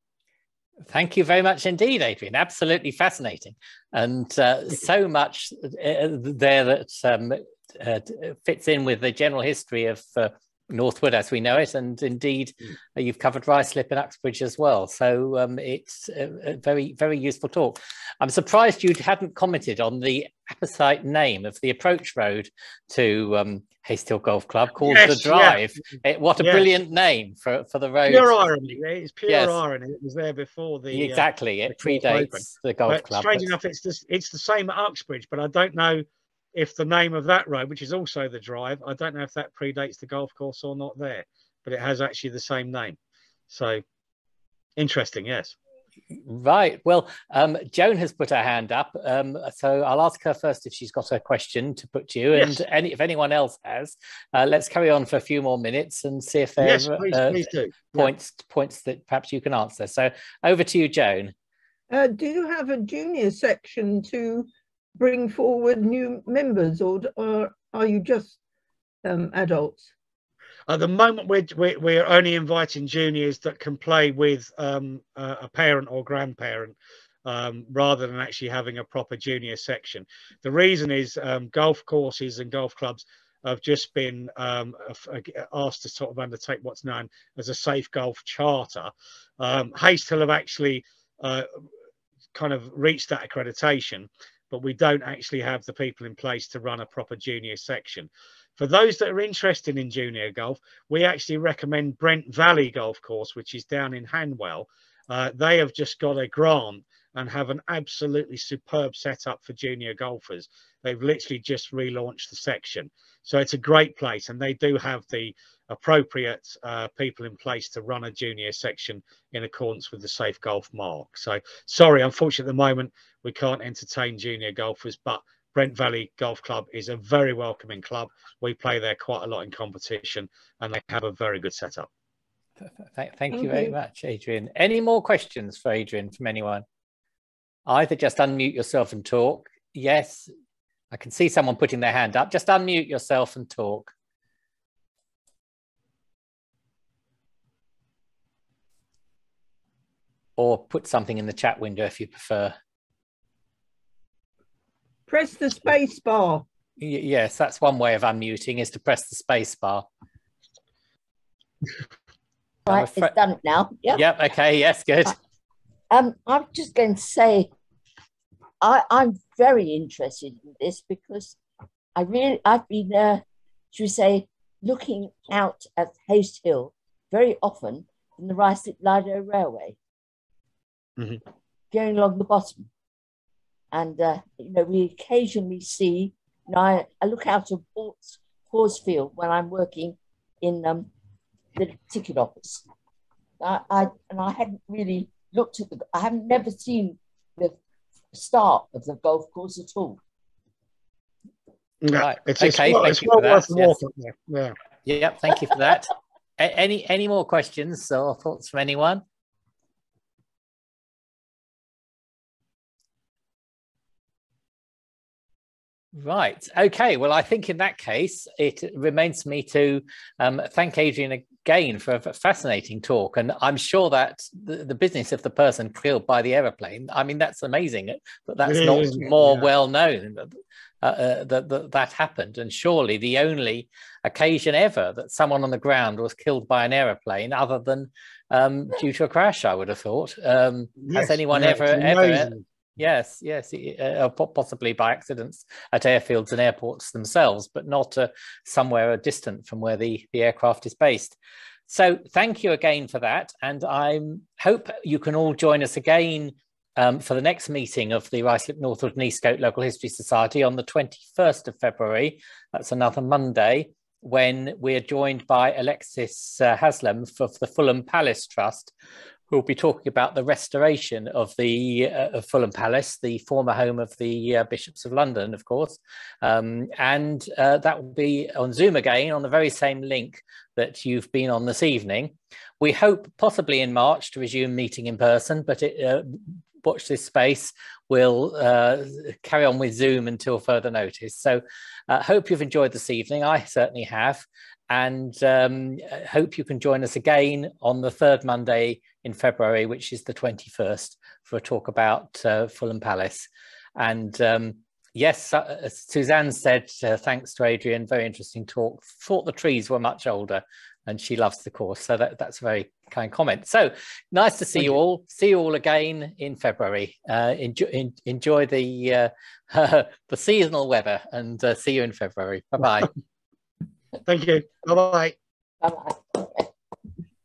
Thank you very much indeed, Adrian. Absolutely fascinating, and uh, so much uh, there that um, uh, fits in with the general history of uh, Northwood as we know it, and indeed mm. uh, you've covered Ruislip and Uxbridge as well. So um, it's a, a, very, very useful talk. I'm surprised you hadn't commented on the apposite name of the approach road to um, Hastehill Golf Club called yes, the Drive. Yeah. It, what a yes. brilliant name for, for the road. Pure irony. It's pure yes. irony. It was there before the uh, exactly. Uh, it predates the golf but club. Strange but... enough, it's it's the same at Uxbridge, but I don't know if the name of that road, which is also the drive, I don't know if that predates the golf course or not there, but it has actually the same name. So interesting, yes. Right. Well, um, Joan has put her hand up, um, so I'll ask her first if she's got a question to put to you, yes. and any, if anyone else has, uh, let's carry on for a few more minutes and see if there yes, please, uh, please points yeah. points that perhaps you can answer. So over to you, Joan. Uh, do you have a junior section to bring forward new members, or, or are you just um, adults? At the moment, we're, we're, only inviting juniors that can play with um, a parent or grandparent. Um, rather than actually having a proper junior section. The reason is um, golf courses and golf clubs have just been um, asked to sort of undertake what's known as a safe golf charter. Um, Hastehill have actually uh, kind of reached that accreditation, but we don't actually have the people in place to run a proper junior section. For those that are interested in junior golf, we actually recommend Brent Valley Golf Course, which is down in Hanwell. Uh, they have just got a grant and have an absolutely superb setup for junior golfers. They've literally just relaunched the section. So it's a great place and they do have the appropriate uh, people in place to run a junior section in accordance with the Safe Golf mark. So sorry, unfortunately at the moment we can't entertain junior golfers, but Brent Valley Golf Club is a very welcoming club. We play there quite a lot in competition and they have a very good setup. Thank, thank you very much, Adrian. Any more questions for Adrian from anyone? Either just unmute yourself and talk. Yes, I can see someone putting their hand up. Just unmute yourself and talk. Or put something in the chat window if you prefer. Press the space bar. Y yes, that's one way of unmuting is to press the space bar. Right, it's done now. Yep. Yep. Okay. Yes. Good. Um, I'm just going to say, I, I'm very interested in this because I really I've been there, uh, should we say, looking out at Hastehill very often from the Ruislip Lido Railway, mm-hmm. going along the bottom. And, uh, you know, we occasionally see, you know, I, I look out of Ports, Horsfield when I'm working in um, the ticket office. I, I, and I hadn't really looked at the, I haven't never seen the start of the golf course at all. Yeah, right. It's, okay, well, thank you well for that. Yes. Yeah. Yep, thank you for that. any any more questions or thoughts from anyone? Right. Okay. Well, I think in that case, it remains me to um, thank Adrian again for a fascinating talk. And I'm sure that the, the, business of the person killed by the aeroplane, I mean, that's amazing, but that's not more yeah. well known uh, uh, that, that that happened. And surely the only occasion ever that someone on the ground was killed by an aeroplane, other than um, due to a crash, I would have thought. Um, yes, has anyone yeah, ever ever Yes, yes, uh, possibly by accidents at airfields and airports themselves, but not uh, somewhere distant from where the, the aircraft is based. So thank you again for that. And I hope you can all join us again um, for the next meeting of the Ruislip Northwood and Eastcote Local History Society on the 21st of February. That's another Monday when we're joined by Alexis uh, Haslam of the Fulham Palace Trust, will be talking about the restoration of the uh, of Fulham Palace, the former home of the uh, Bishops of London, of course. Um, and uh, that will be on Zoom again on the very same link that you've been on this evening. We hope possibly in March to resume meeting in person, but it, uh, watch this space. We'll uh, carry on with Zoom until further notice. So uh, hope you've enjoyed this evening. I certainly have and um, hope you can join us again on the third Monday in February, which is the 21st, for a talk about uh, Fulham Palace. And um, yes, uh, Suzanne said, uh, thanks to Adrian, very interesting talk. Thought the trees were much older and she loves the course. So that, that's a very kind comment. So nice to see you, you, all. See you all again in February. Uh, enjoy, in, enjoy the, uh, the seasonal weather and uh, see you in February. Bye-bye. Thank you. Bye bye. Bye bye.